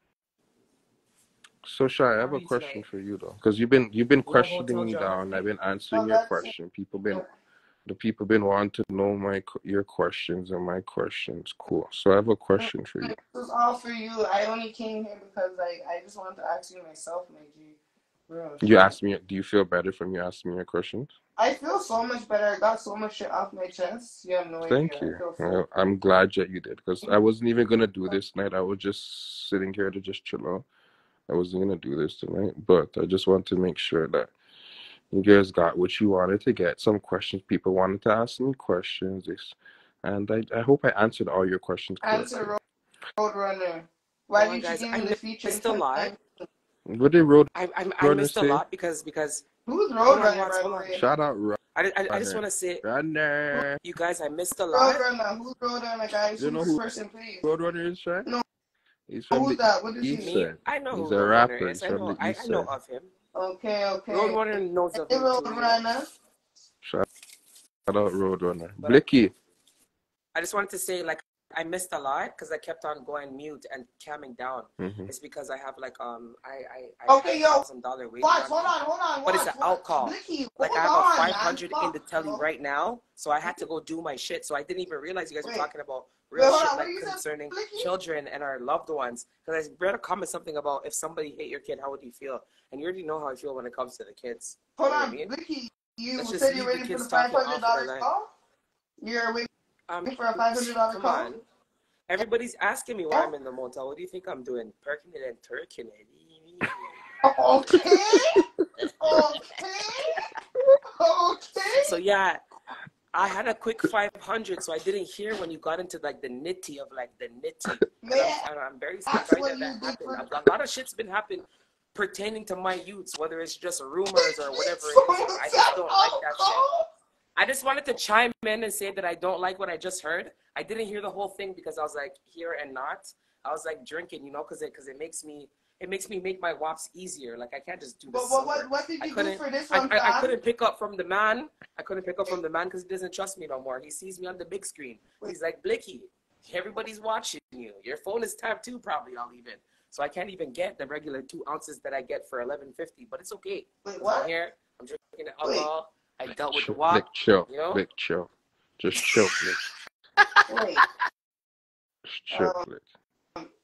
So, Shy, I have a question for you, though, because you've been you've been questioning me down. I've been answering your question. People been the people been wanting to know my your questions and my questions. Cool. So I have a question for you. This was all for you. I only came here because like I just wanted to ask you myself, my G. Bro. You asked me. Do you feel better from you asking me your questions? I feel so much better. I got so much shit off my chest. You have no Thank idea. you. So I'm glad that you did because I wasn't even gonna do this tonight. I was just sitting here to just chill out. I wasn't gonna do this tonight, but I just want to make sure that you guys got what you wanted to get. Some questions people wanted to ask me questions, and I, I hope I answered all your questions correctly. answer road, Roadrunner. Why Come did you guys. give I me the feature? missed a lot. What did Road I I, I missed a lot because because Who's Roadrunner, Watts, by the hold on. way? shout out Ro- I, I, I just want to say Runner? you guys I missed a lot. Roadrunner. Who's Roadrunner, guys? You Who's know this who- person, please? Roadrunner is Shy? No. He's from Who's the that? What does he mean? I know He's who a Roadrunner rapper. is. He's I from know the I, East I know of him. Okay, okay. Roadrunner knows of Hey, him too. you know? Roadrunner. Shout out Roadrunner. But- Blicky. I just wanted to say like I missed a lot because I kept on going mute and calming down. hmm It's because I have like um I I, I Okay, have yo. thousand dollar weight. Watch, on hold on, hold on. But it's watch, an watch. alcohol. Blicky, Like I have on, a 500 in the telly bro. right now, so I had to go do my shit. So I didn't even realize you guys were talking about real hold shit on, like concerning Blicky? children and our loved ones. Because I read a comment something about if somebody hit your kid, how would you feel? And you already know how I feel when it comes to the kids. Hold You know on, I mean? Blicky. You Let's said you're waiting for the talking five off hundred the dollars call. You're waiting Um, for a five hundred dollar come call. on. Everybody's asking me why I'm in the motel. What do you think I'm doing? Perking it and turking it. Okay. okay. Okay. So yeah, I had a quick 500, so I didn't hear when you got into like the nitty of like the nitty. And Man, I'm, and I'm very that's surprised that that happened. A, a lot of shit's been happening pertaining to my youths, whether it's just rumors or whatever it is. I just don't like that shit. I just wanted to chime in and say that I don't like what I just heard. I didn't hear the whole thing because I was like here and not. I was like drinking, you know, because it because it makes me it makes me make my wops easier. Like I can't just do But this. what, what, what did I you do couldn't- for this one, I, I fam? couldn't pick up from the man. I couldn't pick up from the man because he doesn't trust me no more. He sees me on the big screen. He's like, Blicky, everybody's watching you. Your phone is tapped too, probably. I'll even. So I can't even get the regular two ounces that I get for eleven fifty. But it's okay. Wait, what? I'm here. I'm drinking the Wait. Alcohol. I dealt with the Chill, wop. Blick, chill. you know? Blick, chill. Just chill, Blick. Wait, Just chill, Um, Blick.